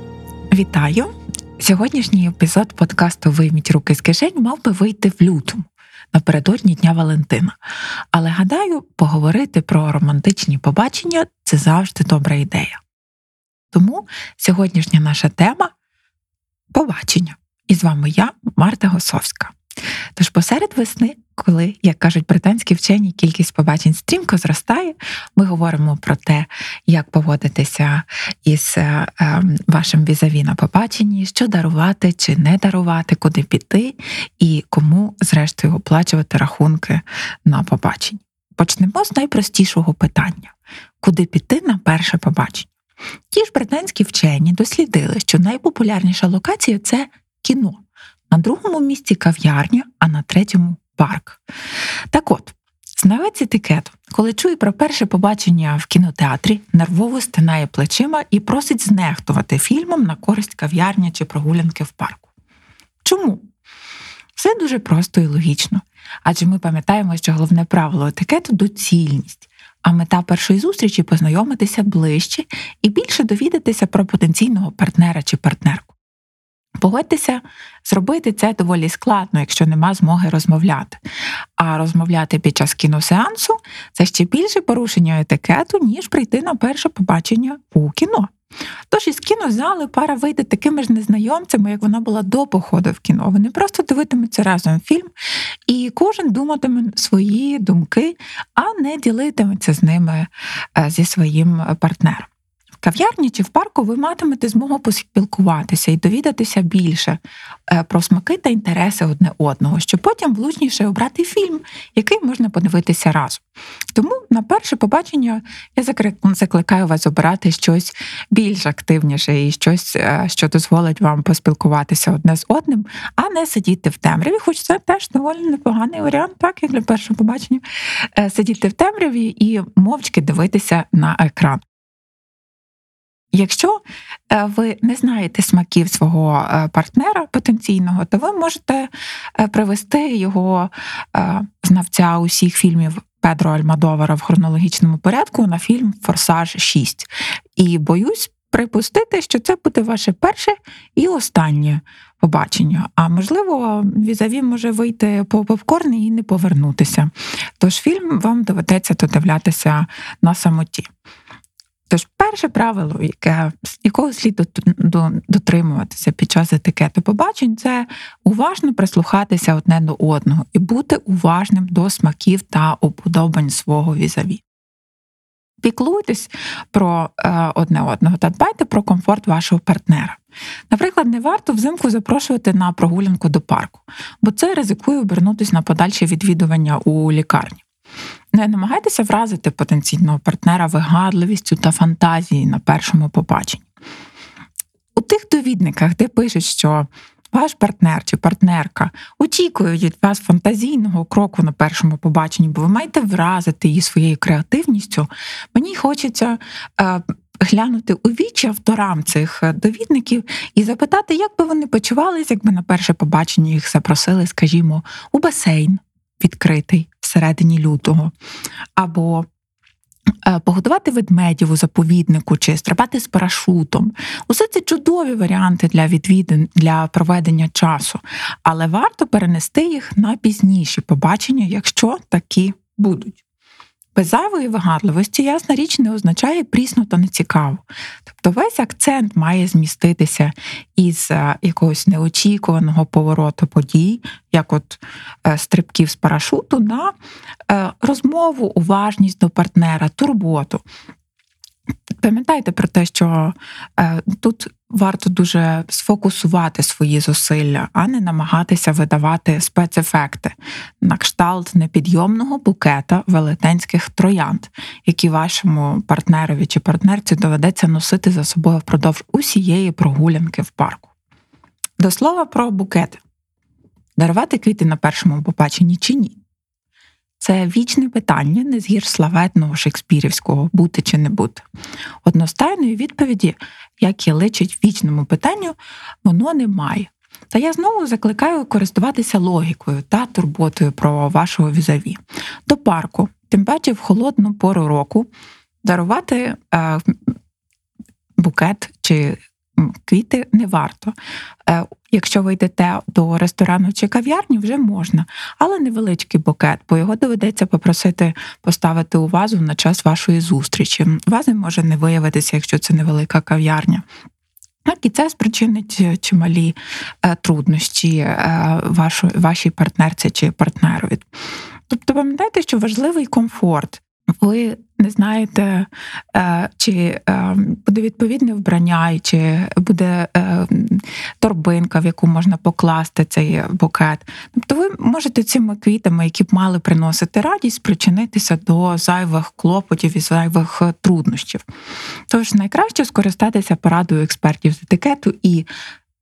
Вітаю! Сьогоднішній епізод подкасту Вийміть руки з кишень мав би вийти в лютому напередодні Дня Валентина. Але гадаю, поговорити про романтичні побачення це завжди добра ідея. Тому сьогоднішня наша тема побачення. І з вами я, Марта Госовська. Тож посеред весни, коли, як кажуть британські вчені, кількість побачень стрімко зростає, ми говоримо про те, як поводитися із е, е, вашим візаві на побаченні, що дарувати чи не дарувати, куди піти, і кому, зрештою, оплачувати рахунки на побаченні. Почнемо з найпростішого питання: куди піти на перше побачення? Ті ж британські вчені дослідили, що найпопулярніша локація це кіно. На другому місці кав'ярня, а на третьому парк. Так от, знавець етикету, коли чує про перше побачення в кінотеатрі, нервово стинає плечима і просить знехтувати фільмом на користь кав'ярня чи прогулянки в парку. Чому? Все дуже просто і логічно. Адже ми пам'ятаємо, що головне правило етикету доцільність, а мета першої зустрічі познайомитися ближче і більше довідатися про потенційного партнера чи партнерку. Погодьтеся, зробити це доволі складно, якщо нема змоги розмовляти. А розмовляти під час кіносеансу це ще більше порушення етикету, ніж прийти на перше побачення у кіно. Тож із кінозали пара вийде такими ж незнайомцями, як вона була до походу в кіно. Вони просто дивитимуться разом фільм, і кожен думатиме свої думки, а не ділитиметься з ними е, зі своїм партнером кав'ярні чи в парку ви матимете змогу поспілкуватися і довідатися більше е, про смаки та інтереси одне одного, щоб потім влучніше обрати фільм, який можна подивитися разом. Тому на перше побачення я закликаю вас обирати щось більш активніше і щось, е, що дозволить вам поспілкуватися одне з одним, а не сидіти в темряві. Хоч це теж доволі непоганий варіант, так як для першого побачення, е, сидіти в темряві і мовчки дивитися на екран. Якщо е, ви не знаєте смаків свого е, партнера потенційного, то ви можете е, привести його знавця усіх фільмів Педро Альмадовара в хронологічному порядку на фільм Форсаж 6. І боюсь припустити, що це буде ваше перше і останнє побачення. А можливо, візаві може вийти по попкорн і не повернутися. Тож фільм вам доведеться додивлятися на самоті. Тож, перше правило, яке якого слід дотримуватися під час етикету побачень, це уважно прислухатися одне до одного і бути уважним до смаків та уподобань свого візаві. Піклуйтесь про е, одне одного та дбайте про комфорт вашого партнера. Наприклад, не варто взимку запрошувати на прогулянку до парку, бо це ризикує обернутися на подальше відвідування у лікарні. Не намагайтеся вразити потенційного партнера вигадливістю та фантазією на першому побаченні. У тих довідниках, де пишуть, що ваш партнер чи партнерка очікує від вас фантазійного кроку на першому побаченні, бо ви маєте вразити її своєю креативністю, мені хочеться. Е, Глянути у вічі авторам цих довідників і запитати, як би вони почувалися, якби на перше побачення їх запросили, скажімо, у басейн відкритий всередині лютого, або е, Погодувати ведмедів у заповіднику чи стрибати з парашутом. Усе це чудові варіанти для відвідин для проведення часу, але варто перенести їх на пізніші побачення, якщо такі будуть. Без зайвої вигадливості, ясна річ, не означає прісно та нецікаво. Тобто весь акцент має зміститися із е, якогось неочікуваного повороту подій, як от е, стрибків з парашуту, на е, розмову, уважність до партнера, турботу. Пам'ятайте про те, що тут варто дуже сфокусувати свої зусилля, а не намагатися видавати спецефекти на кшталт непідйомного букета велетенських троянд, які вашому партнерові чи партнерці доведеться носити за собою впродовж усієї прогулянки в парку. До слова про букети. Дарувати квіти на першому побаченні чи ні? Це вічне питання, не згірш славетного шекспірівського бути чи не бути. Одностайної відповіді, як і личить вічному питанню, воно немає. Та я знову закликаю користуватися логікою та турботою про вашого візаві. До парку, тим паче в холодну пору року, дарувати е, букет чи квіти не варто. Е, якщо ви йдете до ресторану чи кав'ярні, вже можна, але невеличкий букет, бо його доведеться попросити поставити у вазу на час вашої зустрічі. Вази може не виявитися, якщо це невелика кав'ярня. Так, і це спричинить чималі е, труднощі е, вашій партнерці чи партнерові. Тобто, пам'ятайте, що важливий комфорт. Ви не знаєте, е, чи буде відповідне вбрання, чи буде торбинка, в яку можна покласти цей букет. Тобто, ви можете цими квітами, які б мали приносити радість, спричинитися до зайвих клопотів і зайвих труднощів. Тож найкраще скористатися порадою експертів з етикету і